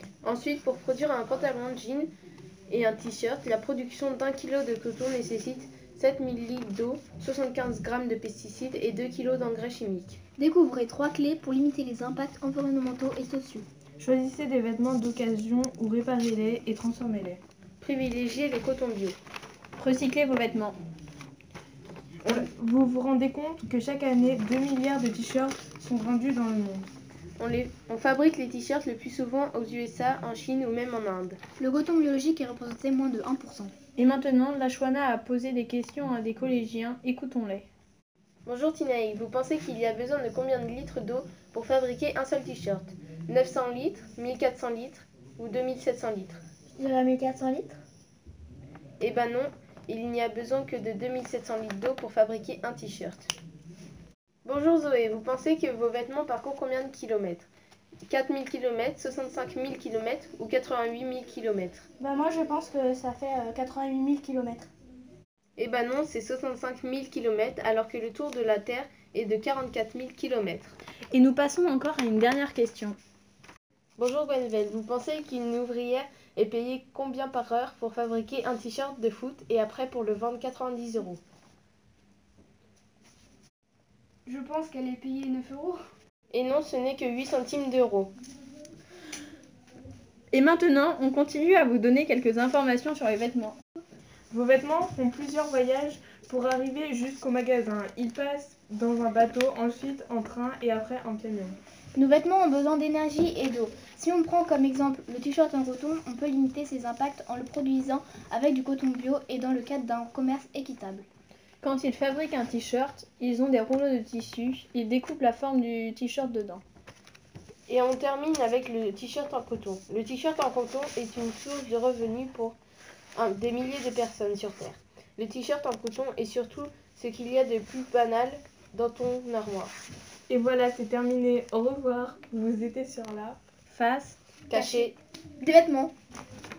Ensuite, pour produire un pantalon jean et un t-shirt, la production d'un kilo de coton nécessite 7000 litres d'eau, 75 grammes de pesticides et 2 kilos d'engrais chimiques. Découvrez trois clés pour limiter les impacts environnementaux et sociaux. Choisissez des vêtements d'occasion ou réparez-les et transformez-les. Privilégier les cotons bio. Recyclez vos vêtements. Euh, Vous vous rendez compte que chaque année 2 milliards de t-shirts sont vendus dans le monde. On, les- on fabrique les t-shirts le plus souvent aux USA, en Chine ou même en Inde. Le coton biologique est représenté moins de 1%. Et maintenant, Lashwana a posé des questions à des collégiens, écoutons-les. Bonjour Tinaï, vous pensez qu'il y a besoin de combien de litres d'eau pour fabriquer un seul t-shirt 900 litres, 1400 litres ou 2700 litres Je dirais 1400 litres. Eh ben non, il n'y a besoin que de 2700 litres d'eau pour fabriquer un t-shirt. Bonjour Zoé, vous pensez que vos vêtements parcourent combien de kilomètres 4000 km, 65 000 km ou 88 000 km Bah moi je pense que ça fait euh, 88 000 km. Eh ben non, c'est 65 000 km alors que le tour de la Terre est de 44 000 km. Et nous passons encore à une dernière question. Bonjour Gwenvel, vous pensez qu'une ouvrière est payée combien par heure pour fabriquer un t-shirt de foot et après pour le vendre 90 euros Je pense qu'elle est payée 9 euros. Et non, ce n'est que 8 centimes d'euros. Et maintenant, on continue à vous donner quelques informations sur les vêtements. Vos vêtements font plusieurs voyages pour arriver jusqu'au magasin. Ils passent dans un bateau, ensuite en train et après en camion. Nos vêtements ont besoin d'énergie et d'eau. Si on prend comme exemple le t-shirt en coton, on peut limiter ses impacts en le produisant avec du coton bio et dans le cadre d'un commerce équitable. Quand ils fabriquent un t-shirt, ils ont des rouleaux de tissu, ils découpent la forme du t-shirt dedans. Et on termine avec le t-shirt en coton. Le t-shirt en coton est une source de revenus pour un- des milliers de personnes sur Terre. Le t-shirt en coton est surtout ce qu'il y a de plus banal dans ton armoire. Et voilà, c'est terminé. Au revoir. Vous étiez sur la Face Caché Des vêtements